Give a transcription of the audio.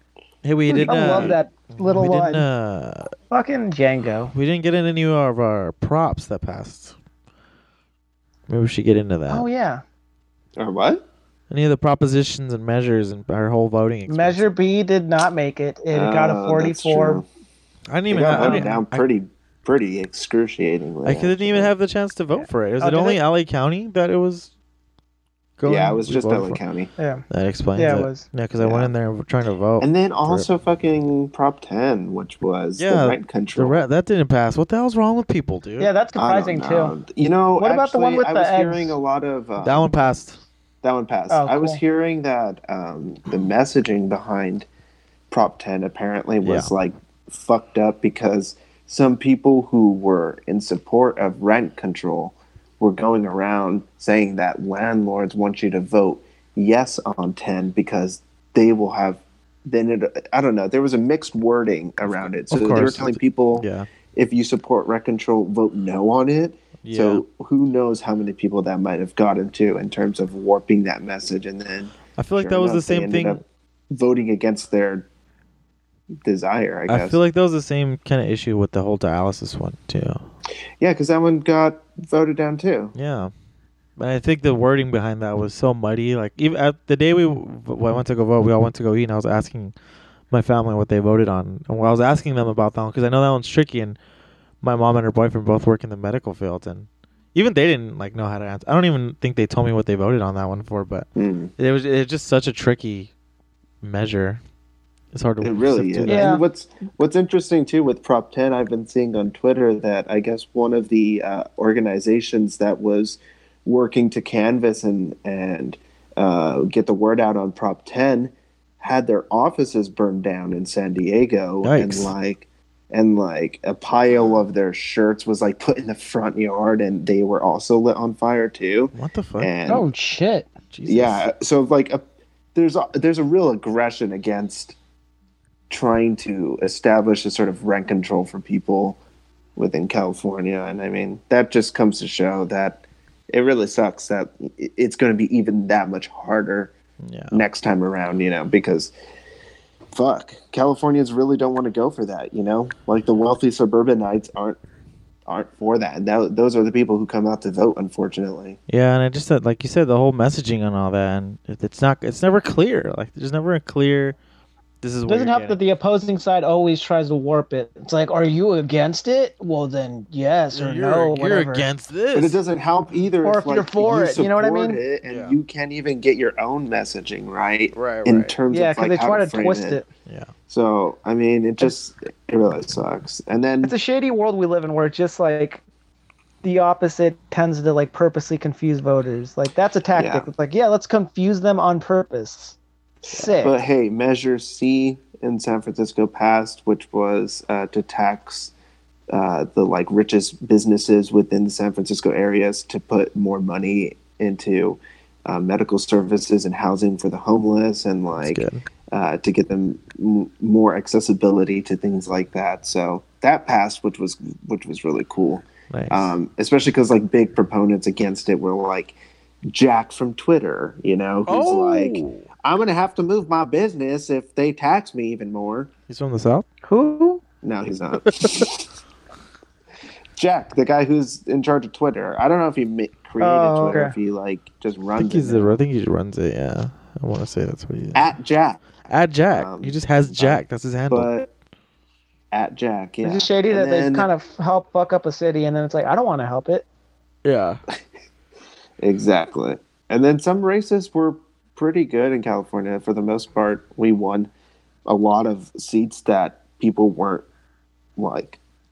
Hey, we didn't. I uh, love that little we line. Didn't, uh, Fucking Django. we didn't get into any of our props that passed. Maybe we should get into that. Oh yeah. Or what? Any of the propositions and measures and our whole voting. Experience. Measure B did not make it. It got a Ah, that's 44. true. I didn't They even. got Have, I, voted didn't, down pretty, pretty excruciatingly. I couldn't even have the chance to vote for it. Was Oh, it did only it? LA County that it was? Going yeah, it was we just voted LA for? County. Yeah. That explains Yeah, it it. was. Yeah, because I went in there trying to vote. And then for it. also fucking Prop 10, which was yeah, the rent the control. re- that didn't pass. What the hell's wrong with people, dude? Yeah, that's I don't surprising too. know. You know, What about the one actually, with I the was eggs? hearing a lot of uh, that one passed. That one passed. Oh, I was cool. hearing that um, the messaging behind Prop 10 apparently was Yeah. like fucked up because some people who were in support of rent control were going around saying that landlords want you to vote yes on 10 because they will have then it I don't know there was a mixed wording around it so Of they were course. telling people Yeah. if you support rent control vote no on it Yeah. so who knows how many people that might have gotten to in terms of warping that message, and then I feel like sure that was the enough, they same ended thing. up voting against their desire. I I, guess. feel like that was the same kind of issue with the whole dialysis one too. yeah, because that one got voted down too. Yeah, but I think the wording behind that was so muddy. Like even at the day we when I went to go vote, we all went to go eat, and I was asking my family what they voted on, and I was asking them about that one because I know that one's tricky, and my mom and her boyfriend both work in the medical field, and even they didn't like know how to answer. I don't even think they told me what they voted on that one for, but Mm. it was it's just such a tricky measure. It's hard to It really sift is. through that. Yeah. And what's what's interesting too with Prop 10, I've been seeing on Twitter that I guess one of the uh, organizations that was working to canvas and and uh, get the word out on Prop 10 had their offices burned down in San Diego and Yikes. like and like a pile of their shirts was like put in the front yard and they were also lit on fire too. What the fuck? And Oh shit. Jesus. yeah so like a, there's a, there's a real aggression against trying to establish a sort of rent control for people within california and i mean that just comes to show that it really sucks that i- it's going to be even that much harder Yeah. next time around you know because fuck californians really don't want to go for that you know like the wealthy suburbanites aren't aren't for that and tho- those are the people who come out to vote unfortunately Yeah, and I just said, like you said, the whole messaging on all that, and it- it's not, it's never clear. Like, there's never a clear. This is what Doesn't you're help that getting. the opposing side always tries to warp it. It's like, are you against it? Well, then yes or you're, no. you're whatever. against But it this. doesn't help either. Or if you're for it, you know what I support mean? it and Yeah. you can't even get your own messaging right, Right, in right. terms Yeah, of because like they how try to frame twist it. it. Yeah, So I mean, it just it really sucks. And then It's a shady world we live in where it's just like the opposite tends to like purposely confuse voters. Like that's a tactic. Yeah. It's like, yeah, let's confuse them on purpose. Sick. but hey, Measure C in San Francisco passed, which was uh, to tax uh, the like richest businesses within the San Francisco areas to put more money into uh, medical services and housing for the homeless and that's like good. uh, to get them m- more accessibility to things like that. So that passed, which was which was really cool, Nice. um, especially because like big proponents against it were like Jack from Twitter, you know, who's Oh! like, "I'm gonna have to move my business if they tax me even more." He's from the south. Who? No, he's not. Jack, the guy who's in charge of Twitter. I don't know if he ma- created Oh, Twitter, okay. if he like just I runs think he's it. the. I think he runs it. Yeah, I want to say that's what he is. at Jack, At Jack, um, he just has Jack. That's his handle. but at Jack, yeah. It's just shady And that then- they kind of help fuck up a city and then it's like, I don't want to help it. yeah, Exactly. And then some races were pretty good in California. For the most part, we won a lot of seats that people weren't like